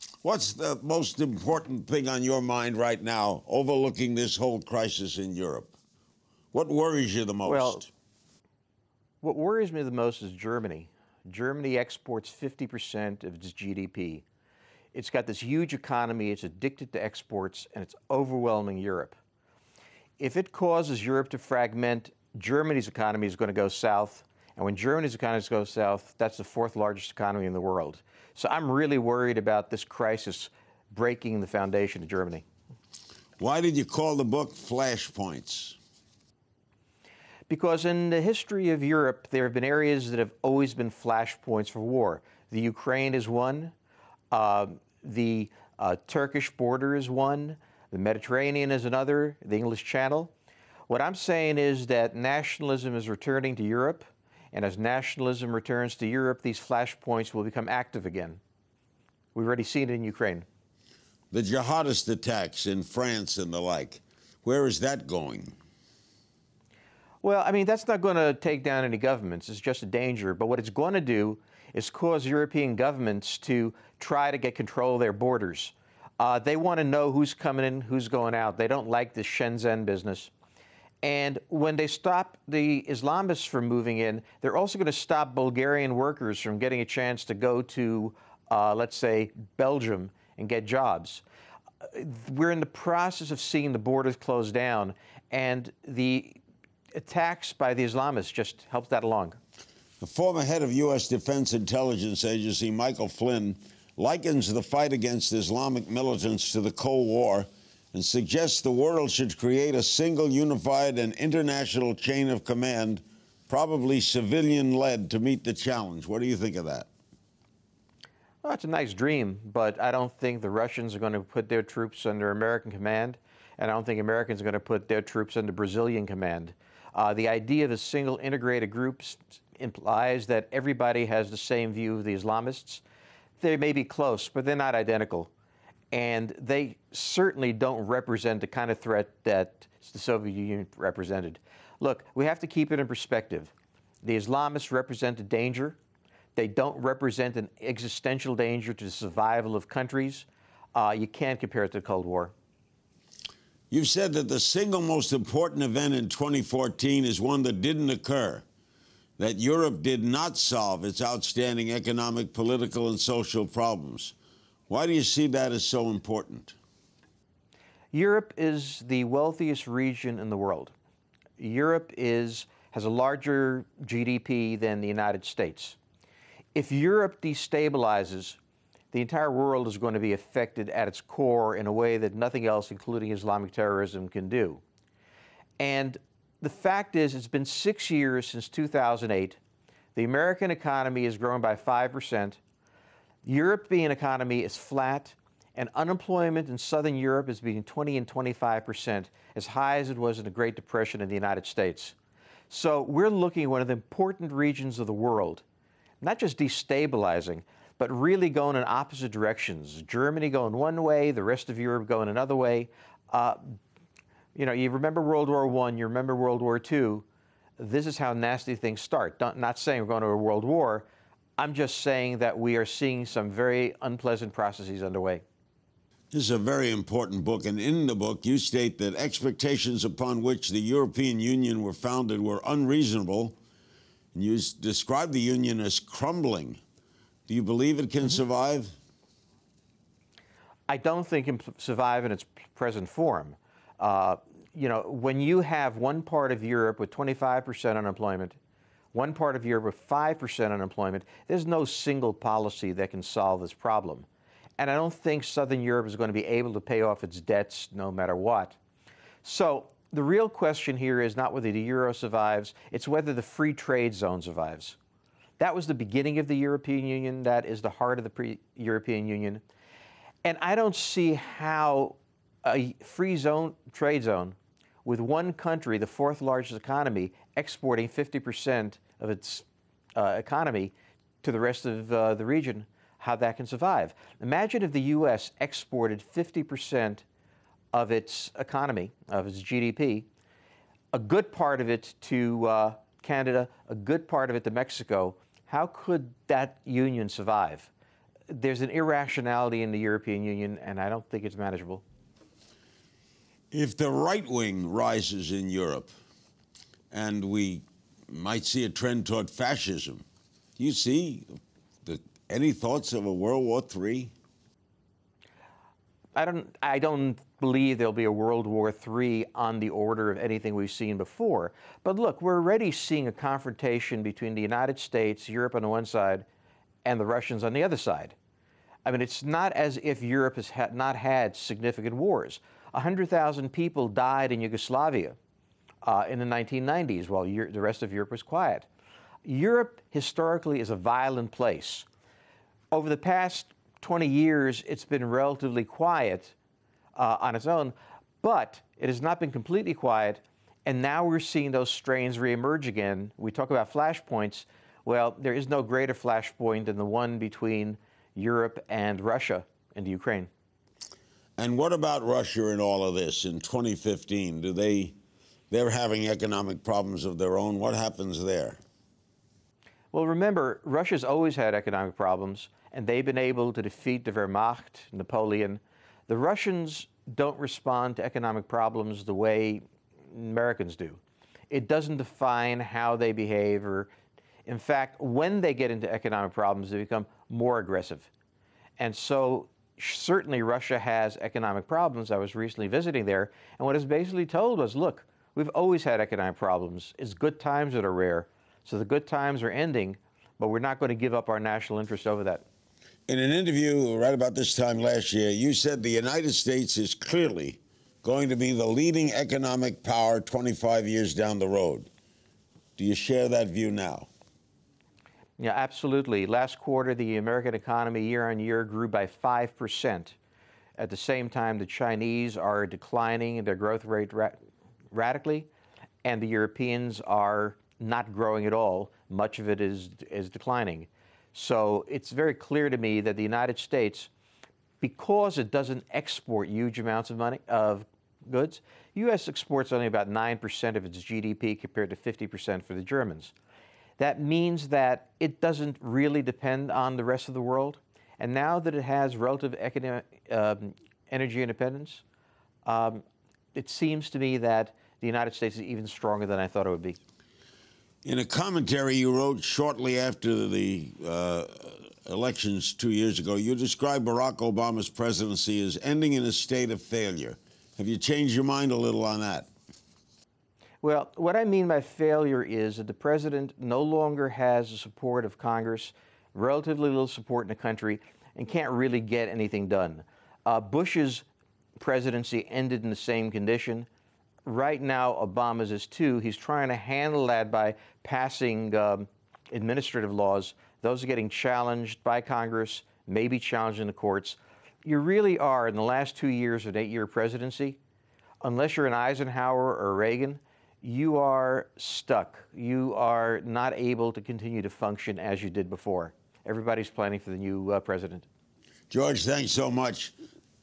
what's the most important thing on your mind right now, overlooking this whole crisis in Europe? What worries you the most? Well, what worries me the most is Germany. Germany exports 50% of its GDP. It's got this huge economy, it's addicted to exports, and it's overwhelming Europe. If it causes Europe to fragment, Germany's economy is going to go south. And when Germany's economy goes south, that's the fourth largest economy in the world. So I'm really worried about this crisis breaking the foundation of Germany. Why did you call the book Flashpoints? Because in the history of Europe, there have been areas that have always been flashpoints for war. The Ukraine is one, uh, the uh, Turkish border is one, the Mediterranean is another, the English Channel. What I'm saying is that nationalism is returning to Europe, and as nationalism returns to Europe, these flashpoints will become active again. We've already seen it in Ukraine. The jihadist attacks in France and the like, where is that going? Well, I mean, that's not going to take down any governments. It's just a danger. But what it's going to do is cause European governments to try to get control of their borders. Uh, they want to know who's coming in, who's going out. They don't like this Schengen business. And when they stop the Islamists from moving in, they're also going to stop Bulgarian workers from getting a chance to go to, uh, let's say, Belgium and get jobs. We're in the process of seeing the borders close down, and the attacks by the Islamists just helps that along. The former head of U.S. Defense Intelligence Agency, Michael Flynn, likens the fight against Islamic militants to the Cold War and suggests the world should create a single unified and international chain of command, probably civilian led, to meet the challenge. What do you think of that? Well, it's a nice dream, but I don't think the Russians are going to put their troops under American command, and I don't think Americans are going to put their troops under Brazilian command. Uh, the idea of a single integrated group implies that everybody has the same view of the Islamists. They may be close, but they're not identical. And they certainly don't represent the kind of threat that the Soviet Union represented. Look, we have to keep it in perspective. The Islamists represent a danger. They don't represent an existential danger to the survival of countries. Uh, you can't compare it to the Cold War. You've said that the single most important event in 2014 is one that didn't occur, that Europe did not solve its outstanding economic, political, and social problems. Why do you see that as so important? Europe is the wealthiest region in the world. Europe is, has a larger GDP than the United States. If Europe destabilizes, the entire world is going to be affected at its core in a way that nothing else, including Islamic terrorism, can do. And the fact is, it's been six years since 2008. The American economy has grown by 5%. European economy is flat, and unemployment in Southern Europe is between 20 and 25%, as high as it was in the Great Depression in the United States. So we're looking at one of the important regions of the world, not just destabilizing, but really going in opposite directions. Germany going one way, the rest of Europe going another way. Uh, you know, you remember World War One, you remember World War Two. This is how nasty things start. Don't, not saying we're going to a world war. I'm just saying that we are seeing some very unpleasant processes underway. This is a very important book, and in the book, you state that expectations upon which the European Union were founded were unreasonable. And you describe the Union as crumbling. Do you believe it can mm-hmm. survive? I don't think it can survive in its present form. Uh, you know, when you have one part of Europe with 25% unemployment, one part of Europe with 5% unemployment, there's no single policy that can solve this problem. And I don't think Southern Europe is going to be able to pay off its debts no matter what. So the real question here is not whether the euro survives, it's whether the free trade zone survives. That was the beginning of the European Union. That is the heart of the European Union. And I don't see how a free zone, trade zone, with one country, the fourth largest economy, exporting 50% of its uh, economy to the rest of uh, the region, how that can survive. Imagine if the U.S. exported 50% of its economy, of its GDP, a good part of it to uh, Canada, a good part of it to Mexico. How could that union survive? There's an irrationality in the European Union, and I don't think it's manageable. If the right wing rises in Europe and we might see a trend toward fascism, do you see the, any thoughts of a World War III? I don't, I don't believe there'll be a World War III on the order of anything we've seen before. But look, we're already seeing a confrontation between the United States, Europe on the one side, and the Russians on the other side. I mean, it's not as if Europe has ha- not had significant wars. 100,000 people died in Yugoslavia uh, in the 1990s while Euro- the rest of Europe was quiet. Europe historically is a violent place. Over the past 20 years, it's been relatively quiet uh, on its own, but it has not been completely quiet. And now we're seeing those strains reemerge again. We talk about flashpoints. Well, there is no greater flashpoint than the one between Europe and Russia and Ukraine. And what about Russia in all of this in 2015? Do they they're having economic problems of their own? What happens there? Well, remember, Russia's always had economic problems, and they've been able to defeat the Wehrmacht, Napoleon. The Russians don't respond to economic problems the way Americans do. It doesn't define how they behave, or, in fact, when they get into economic problems, they become more aggressive. And so, certainly, Russia has economic problems. I was recently visiting there, and what is basically told was look, we've always had economic problems. It's good times that are rare. So the good times are ending, but we're not going to give up our national interest over that. In an interview right about this time last year, you said the United States is clearly going to be the leading economic power 25 years down the road. Do you share that view now? Yeah, absolutely. Last quarter, the American economy year on year grew by 5%. At the same time, the Chinese are declining their growth rate ra- radically, and the Europeans are not growing at all. Much of it is, is declining. So it's very clear to me that the United States, because it doesn't export huge amounts of money of goods, U.S. exports only about 9% of its GDP compared to 50% for the Germans. That means that it doesn't really depend on the rest of the world. And now that it has relative economic, um, energy independence, um, it seems to me that the United States is even stronger than I thought it would be. In a commentary you wrote shortly after the uh, elections two years ago, you described Barack Obama's presidency as ending in a state of failure. Have you changed your mind a little on that? Well, what I mean by failure is that the president no longer has the support of Congress, relatively little support in the country, and can't really get anything done. Uh, Bush's presidency ended in the same condition. Right now, Obama's is too. He's trying to handle that by passing um, administrative laws. Those are getting challenged by Congress, maybe challenged in the courts. You really are, in the last two years of an eight year presidency, unless you're an Eisenhower or Reagan, you are stuck. You are not able to continue to function as you did before. Everybody's planning for the new uh, president. George, thanks so much.